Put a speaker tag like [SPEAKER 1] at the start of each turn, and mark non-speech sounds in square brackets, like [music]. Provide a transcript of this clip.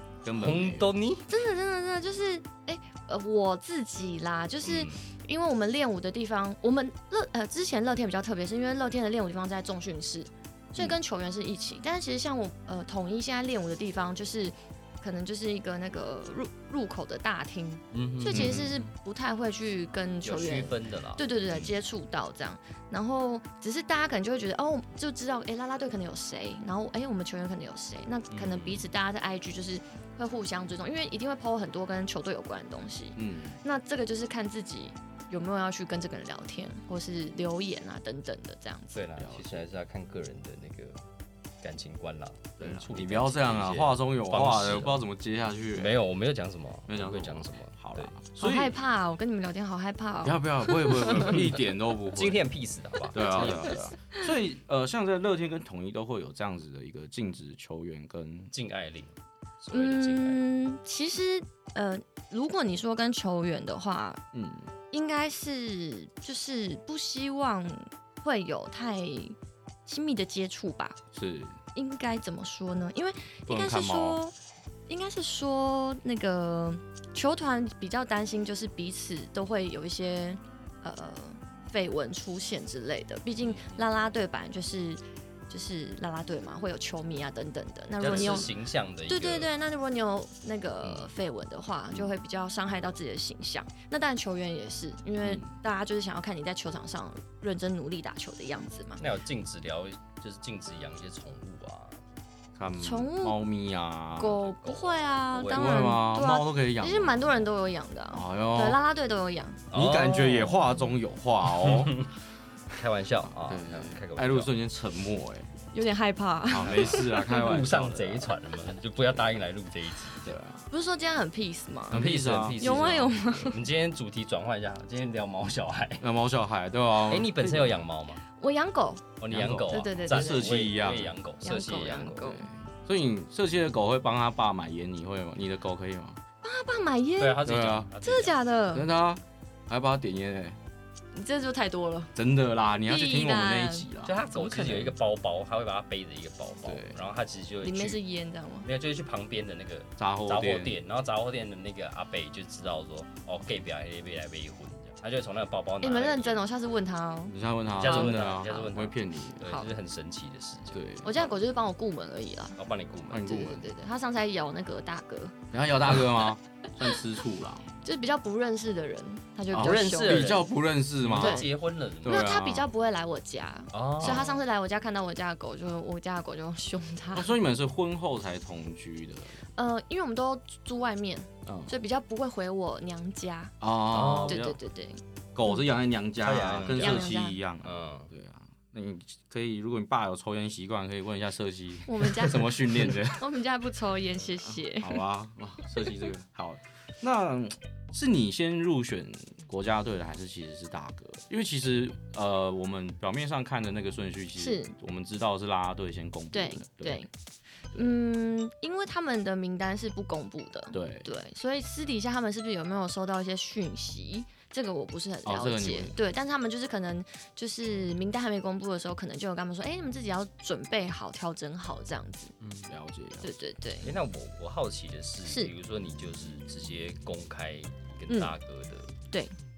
[SPEAKER 1] 根本没
[SPEAKER 2] 红
[SPEAKER 1] 有
[SPEAKER 2] 豆泥，
[SPEAKER 3] 真的真的真的就是，哎、呃，我自己啦，就是
[SPEAKER 1] 嗯
[SPEAKER 3] 因为我们练舞的地方，我们乐呃之前乐天比较特别，是因为乐天的练舞地方在重训室，
[SPEAKER 1] 嗯
[SPEAKER 3] 所以跟球员是一起。但是其实像我呃统一现在练舞的地方，就是可能就是一个那个入入口的大厅，
[SPEAKER 2] 嗯
[SPEAKER 3] 所以其
[SPEAKER 1] 嗯
[SPEAKER 3] 实是不太会去跟球
[SPEAKER 2] 有
[SPEAKER 3] 员
[SPEAKER 2] 区分的啦。
[SPEAKER 3] 对对对对，
[SPEAKER 1] 嗯
[SPEAKER 3] 接触到这样，然后只是大家可能就会觉得哦，就知道哎、诶啦啦队可能有谁，然后哎、诶我们球员可能有谁，那可能
[SPEAKER 1] 嗯
[SPEAKER 3] 彼此大家在 IG 就是会互相追踪，因为一定会 PO 很多跟球队有关的东西。
[SPEAKER 1] 嗯，
[SPEAKER 3] 那这个就是看自己有没有要去跟这个人聊天，或是留言啊等等的这样子。
[SPEAKER 2] 对啦，其实还是要看个人的那个感情观啦。
[SPEAKER 1] 对
[SPEAKER 2] 跟
[SPEAKER 1] 啊
[SPEAKER 2] 嗯处理
[SPEAKER 1] 你不要这样啊，
[SPEAKER 2] 感情的一些
[SPEAKER 1] 话中有话
[SPEAKER 2] 方式
[SPEAKER 1] 的，
[SPEAKER 2] 啊
[SPEAKER 1] 不知道怎么接下去。
[SPEAKER 2] 没有，我没有讲什么，
[SPEAKER 1] 没有讲什么
[SPEAKER 2] 我讲什么。
[SPEAKER 1] 好
[SPEAKER 2] 对
[SPEAKER 1] 了，，
[SPEAKER 3] 好
[SPEAKER 1] 所以
[SPEAKER 3] 害怕、哦，我跟你们聊天好害怕
[SPEAKER 1] 不
[SPEAKER 3] 哦。
[SPEAKER 1] 要不要，不会不会不
[SPEAKER 2] [laughs]
[SPEAKER 1] 会，一点都不会。
[SPEAKER 2] 今天 peace 的好吧？
[SPEAKER 1] 对啊
[SPEAKER 2] 今
[SPEAKER 1] 对
[SPEAKER 2] 天
[SPEAKER 1] 啊
[SPEAKER 2] peace
[SPEAKER 1] 对啊，所以呃，像在乐天跟统一都会有这样子的一个禁止球员跟
[SPEAKER 2] 敬爱令，所谓的敬爱令。
[SPEAKER 3] 嗯，其实呃，如果你说跟球员的话，
[SPEAKER 1] 嗯
[SPEAKER 3] 应该是就是不希望会有太亲密的接触吧？
[SPEAKER 1] 是
[SPEAKER 3] 应该怎么说呢？因为
[SPEAKER 1] 不
[SPEAKER 3] 应
[SPEAKER 1] 能
[SPEAKER 3] 该是
[SPEAKER 1] 看猫啊，
[SPEAKER 3] 说，应该是说那个球团比较担心，就是彼此都会有一些呃绯闻出现之类的。毕竟啦啦队版就是就是啦啦队嘛，会有球迷啊等等的。那
[SPEAKER 2] 比较
[SPEAKER 3] 如果你有
[SPEAKER 2] 吃形象的一个，
[SPEAKER 3] 对对对，那如果你有那
[SPEAKER 1] 嗯
[SPEAKER 3] 个绯闻的话，就会比较伤害到自己的形象。那当然球员也是，因为
[SPEAKER 1] 嗯
[SPEAKER 3] 大家就是想要看你在球场上认真努力打球的样子嘛。
[SPEAKER 2] 那有禁止聊，就是禁止养一些宠物啊，
[SPEAKER 1] 看
[SPEAKER 3] 宠物
[SPEAKER 1] 猫咪啊，
[SPEAKER 3] 狗不会啊
[SPEAKER 2] 不，
[SPEAKER 1] 不
[SPEAKER 2] 会
[SPEAKER 3] 当
[SPEAKER 1] 会
[SPEAKER 3] 然
[SPEAKER 1] 吗？
[SPEAKER 3] 对
[SPEAKER 1] 猫
[SPEAKER 3] 啊，
[SPEAKER 1] 都可以养
[SPEAKER 3] 其
[SPEAKER 1] 吗，
[SPEAKER 3] 实蛮多人都有养的啊、
[SPEAKER 1] 哎
[SPEAKER 3] 对，
[SPEAKER 1] 呦，
[SPEAKER 3] 啦啦队都有养。
[SPEAKER 1] 你感觉也
[SPEAKER 2] 哦
[SPEAKER 1] 话中有话哦。
[SPEAKER 2] 开玩笑啊
[SPEAKER 1] 对对，
[SPEAKER 2] 开个玩笑
[SPEAKER 1] 艾露瞬间沉默，哎，
[SPEAKER 3] 有点害怕， [laughs]
[SPEAKER 1] 好，没事啊，开玩
[SPEAKER 2] 路
[SPEAKER 1] 笑的啊。
[SPEAKER 2] 上贼船嘛，就不要答应来录这一集。
[SPEAKER 1] 对啊，
[SPEAKER 3] 不是说今天很 peace 吗？
[SPEAKER 1] 很 peace 啊
[SPEAKER 2] 很 peace
[SPEAKER 3] 有吗有吗？
[SPEAKER 2] 我们今天主题转换一下，今天聊毛小孩。
[SPEAKER 1] 那猫小孩对啊，
[SPEAKER 2] 哎，你本身有养猫吗？
[SPEAKER 3] 我养狗，
[SPEAKER 2] 哦，你养狗啊？
[SPEAKER 3] 养狗对对对
[SPEAKER 2] 赞
[SPEAKER 1] 对对
[SPEAKER 2] 我也
[SPEAKER 1] 社区一样
[SPEAKER 2] 我也养狗，
[SPEAKER 3] 养
[SPEAKER 2] 社系
[SPEAKER 3] 狗
[SPEAKER 2] 也养
[SPEAKER 3] 养
[SPEAKER 2] 狗。
[SPEAKER 3] 狗，
[SPEAKER 1] 所以你社区的狗会帮他爸买烟，你会吗？你的狗可以吗？
[SPEAKER 3] 他爸买烟
[SPEAKER 2] 对，啊，他自己
[SPEAKER 1] 对
[SPEAKER 2] 讲
[SPEAKER 1] 啊，
[SPEAKER 2] 他自己
[SPEAKER 3] 真的
[SPEAKER 2] 讲？
[SPEAKER 3] 假的？
[SPEAKER 1] 真的啊，还帮他点烟哎，
[SPEAKER 3] 你这就太多了。
[SPEAKER 1] 真的啦，你要去听我们那一集
[SPEAKER 2] 就
[SPEAKER 1] 啦。
[SPEAKER 2] 他狗其实有一个包包，他会把它背着一个包包
[SPEAKER 1] 对，
[SPEAKER 2] 然后他其实就会
[SPEAKER 3] 里面
[SPEAKER 2] 去
[SPEAKER 3] 是烟，知道吗？
[SPEAKER 2] 没有，就是去旁边的那个
[SPEAKER 1] 杂货
[SPEAKER 2] 杂货
[SPEAKER 1] 店，
[SPEAKER 2] 店，然后杂货店的那个阿北就知道说，哦，gay 表来被来被婚这样，他就会从那个包包拿。
[SPEAKER 3] 你们认真哦，，下次问他哦。
[SPEAKER 1] 你现在问他，
[SPEAKER 2] 下次
[SPEAKER 1] 真
[SPEAKER 2] 问他
[SPEAKER 1] 的啊
[SPEAKER 2] 下次问，他
[SPEAKER 1] 不会骗你。
[SPEAKER 2] 对，
[SPEAKER 3] 好
[SPEAKER 2] 就是很神奇的事情。
[SPEAKER 1] 对，
[SPEAKER 3] 我家的狗就是帮我顾门而已啦。
[SPEAKER 2] 然后帮你顾
[SPEAKER 1] 帮
[SPEAKER 2] 门
[SPEAKER 1] 你，
[SPEAKER 3] 对
[SPEAKER 1] 顾
[SPEAKER 3] 对
[SPEAKER 1] 门。
[SPEAKER 3] 对对，他上次还咬那个大哥。
[SPEAKER 1] 然后姚大哥吗？ [laughs] 算吃醋啦，
[SPEAKER 3] 就是比较不认识的人，他就比
[SPEAKER 1] 哦
[SPEAKER 3] 较
[SPEAKER 2] 不认识
[SPEAKER 3] 凶
[SPEAKER 2] 的人
[SPEAKER 1] 比较不认识吗
[SPEAKER 2] 你？
[SPEAKER 3] 对
[SPEAKER 2] 都结婚了，对不
[SPEAKER 1] 对
[SPEAKER 2] 对
[SPEAKER 3] 没有，
[SPEAKER 1] 啊
[SPEAKER 3] 他比较不会来我家，
[SPEAKER 2] 哦
[SPEAKER 3] 所以他上次来我家看到我家的狗，就我家的狗就凶他
[SPEAKER 1] 哦。所以你们是婚后才同居的，
[SPEAKER 3] 呃，因为我们都住外面，
[SPEAKER 1] 嗯
[SPEAKER 3] 所以比较不会回我娘家。
[SPEAKER 1] 哦
[SPEAKER 2] 哦，
[SPEAKER 3] 对
[SPEAKER 1] 比较
[SPEAKER 3] 对对对，
[SPEAKER 1] 狗是养在娘家
[SPEAKER 2] 它养
[SPEAKER 1] 啊，
[SPEAKER 2] 在
[SPEAKER 1] 跟
[SPEAKER 3] 娘
[SPEAKER 1] 社
[SPEAKER 3] 家
[SPEAKER 1] 区一样啊。
[SPEAKER 2] 嗯，
[SPEAKER 1] 对啊，那你可以，如果你爸有抽烟习惯，可以问一下社区
[SPEAKER 3] 我们家
[SPEAKER 1] 怎么训练的，
[SPEAKER 3] 我们家不抽烟，谢
[SPEAKER 2] 嗯
[SPEAKER 3] 谢。
[SPEAKER 1] 好吧？哇，社区这个好，那是你先入选国家队的，还是其实是大哥？因为其实呃，我们表面上看的那个顺序，其实
[SPEAKER 3] 是
[SPEAKER 1] 我们知道是啦啦队先公布的
[SPEAKER 3] 对，对，嗯，因为他们的名单是不公布的，
[SPEAKER 1] 对，
[SPEAKER 3] 对，所以私底下他们是不是有没有收到一些讯息？这个我不是很
[SPEAKER 1] 哦这个
[SPEAKER 3] 了
[SPEAKER 1] 你
[SPEAKER 3] 解，
[SPEAKER 1] 们
[SPEAKER 3] 对，但是他们就是可能就是名单还没公布的时候，可能就有跟他们说，哎、你们自己要准备好、调整好这样子。
[SPEAKER 1] 嗯，了解了解。
[SPEAKER 3] 对对对，
[SPEAKER 2] 哎，那我我好奇的是，
[SPEAKER 3] 是
[SPEAKER 2] 比如说你就是直接公开跟
[SPEAKER 3] 嗯
[SPEAKER 2] 大哥的，
[SPEAKER 3] 对，